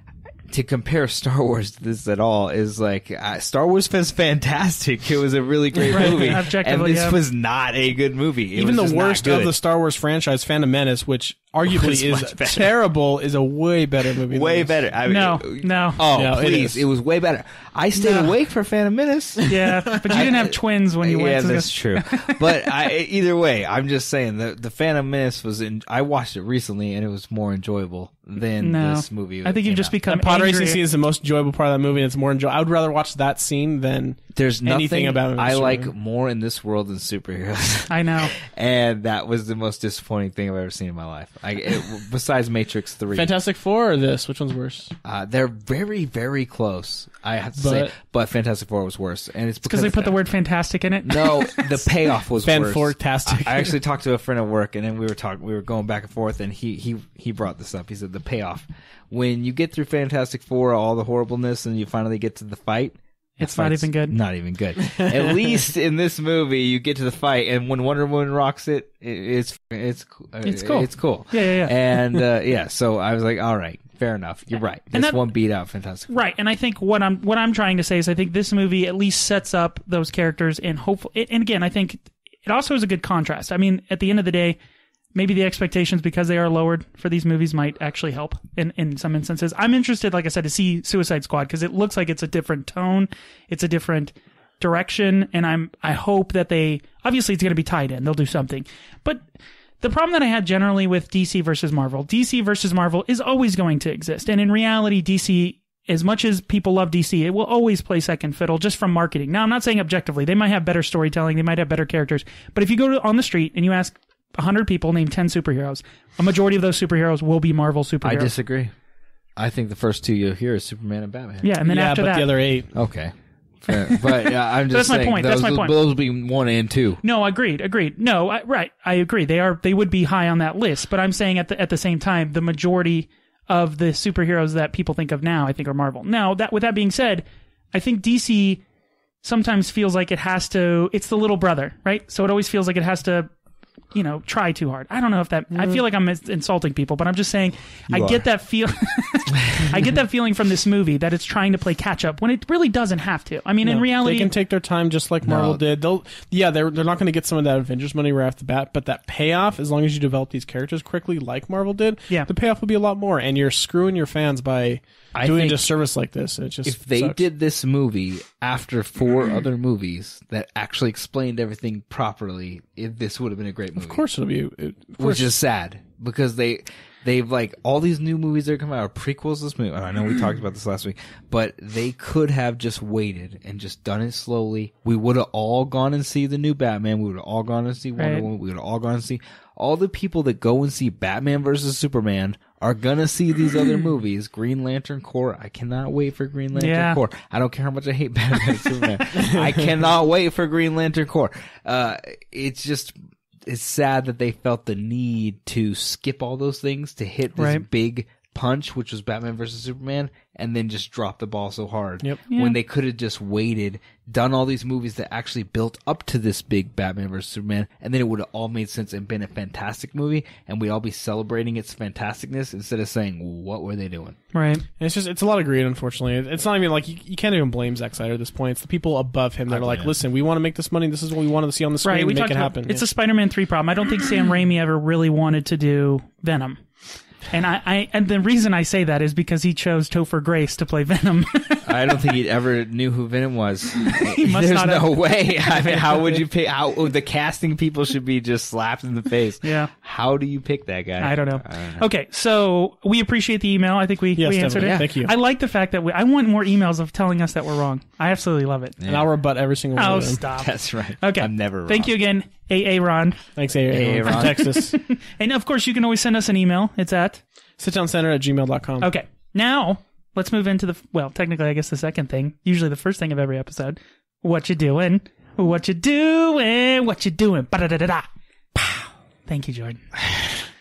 To compare Star Wars to this at all is like uh, Star Wars was fantastic. It was a really great Right. movie, and this yeah. was not a good movie. It Even was the worst of the Star Wars franchise, Phantom Menace, which arguably is terrible, is a way better movie. way this. better. I mean, No, no. Oh, Yeah, it please! is. It, was way better. I stayed No. awake for Phantom Menace. Yeah, but you didn't have twins when you yeah, went to that's this. true. But I, either way, I'm just saying the the Phantom Menace was. In, I watched it recently, and it was more enjoyable than No, this movie. I think you've just out. become That pod angry. racing scene is the most enjoyable part of that movie, and it's more enjoyable. I would rather watch that scene than There's nothing anything about it I like true. more in this world than superheroes. I know. and that was the most disappointing thing I've ever seen in my life. I, it, besides Matrix Three, Fantastic Four or this. Which one's worse? uh, they're very, very close. I have to say, But- but Fantastic Four was worse, and it's Because they put the word fantastic in it. No, the payoff was Fan worse. Fortastic. I actually talked to a friend at work, and then we were talking. We were going back and forth, and he he he brought this up. He said the payoff when you get through Fantastic Four, all the horribleness, and you finally get to the fight. It's not even good. Not even good. At least in this movie, you get to the fight, and when Wonder Woman rocks it, it it's it's uh, It's cool. It's cool. Yeah, yeah, yeah. And uh, yeah, so I was like, all right, fair enough. You're right. And This that- one beat out Fantastic. Right, and I think what I'm what I'm trying to say is I think this movie at least sets up those characters and hopefully and again I think it also is a good contrast. I mean, at the end of the day, maybe the expectations because they are lowered for these movies might actually help in in some instances. I'm interested, like I said, to see Suicide Squad because it looks like it's a different tone, it's a different direction, and I'm I hope that they obviously it's going to be tied in. They'll do something, but. The problem that I had generally with DC versus Marvel, DC versus Marvel is always going to exist. And in reality, DC as much as people love DC, it will always play second fiddle just from marketing. Now, I'm not saying objectively. They might have better storytelling, they might have better characters. But if you go to, on the street and you ask 100 people, name 10 superheroes, a majority of those superheroes will be Marvel superheroes. I disagree. I think the first two you'll hear is Superman and Batman. Yeah, and then yeah, after but that. the other eight. Okay. Fair. But yeah, I'm just That's my saying point. Those, That's my point. Those will be one and two. no, agreed, agreed. No, I, right, I agree. They are they would be high on that list, but I'm saying at the at the same time, the majority of the superheroes that people think of now, I think, are Marvel. Now, that with that being said, I think DC sometimes feels like it has to. It's the little brother, right? So it always feels like it has to you know, try too hard. I don't know if that. I feel mm. like I'm insulting people, but I'm just saying I You get that feel. I get that feeling from this movie that it's trying to play catch up when it really doesn't have to. I mean, in reality, they can take their time just like Marvel No. did. They'll yeah, they're they're not going to get some of that Avengers money right off the bat, but that payoff, as long as you develop these characters quickly, like Marvel did, Yeah. the payoff will be a lot more. And you're screwing your fans by I doing a think disservice like this. It just if they sucks. did this movie after four other movies that actually explained everything properly, it, this would have been a great movie. Of course it'll be. It, which is sad because they they've like all these new movies that are coming out are prequels to this movie. I know we talked about this last week, but they could have just waited and just done it slowly. We would have all gone and see the new Batman. We would have all gone and see Wonder Right. Woman. We would have all gone and see all the people that go and see Batman versus Superman are gonna see these other movies. Green Lantern Corps. I cannot wait for Green Lantern Yeah. Corps. I don't care how much I hate Batman Superman. I cannot wait for Green Lantern Corps. Uh, it's just it's sad that they felt the need to skip all those things to hit this Right. big punch, which was Batman versus Superman, and then just drop the ball so hard. Yep. Yeah. When they could have just waited, done all these movies that actually built up to this big Batman versus Superman, and then it would have all made sense and been a fantastic movie, and we'd all be celebrating its fantasticness instead of saying, "What were they doing?" right? And it's just it's a lot of greed, unfortunately. It's not even like you, you can't even blame Zack Snyder at this point. It's the people above him that are like, listen, we want to make this money. This is what we wanted to see on the screen. Right. We make it about happen. it's Yeah. a Spider-Man three problem. I don't think Sam Raimi ever really wanted to do Venom. And I, I and the reason I say that is because he chose Topher Grace to play Venom. I don't think he ever knew who Venom was. must There's not no have. way. I mean, how would you pick? How oh, the casting people should be just slapped in the face. Yeah. How do you pick that guy? I don't know. Okay, so we appreciate the email. I think we, Yes, we answered definitely. it. Thank you. I like the fact that we, I want more emails of telling us that we're wrong. I absolutely love it. and I'll rebut every single one Oh, of them. stop. That's right. Okay. I'm never. Wrong. Thank you again, AA Ron. Thanks, Aaron, Hey, from Ron. Texas. And of course, you can always send us an email. It's at Sitdownstandard at gmail.com. Okay. Now, let's move into the well, technically I guess the second thing, usually the first thing of every episode. What you doing? What you doing? What you doing? Ba-da-da-da-da. Pow. Thank you, Jordan.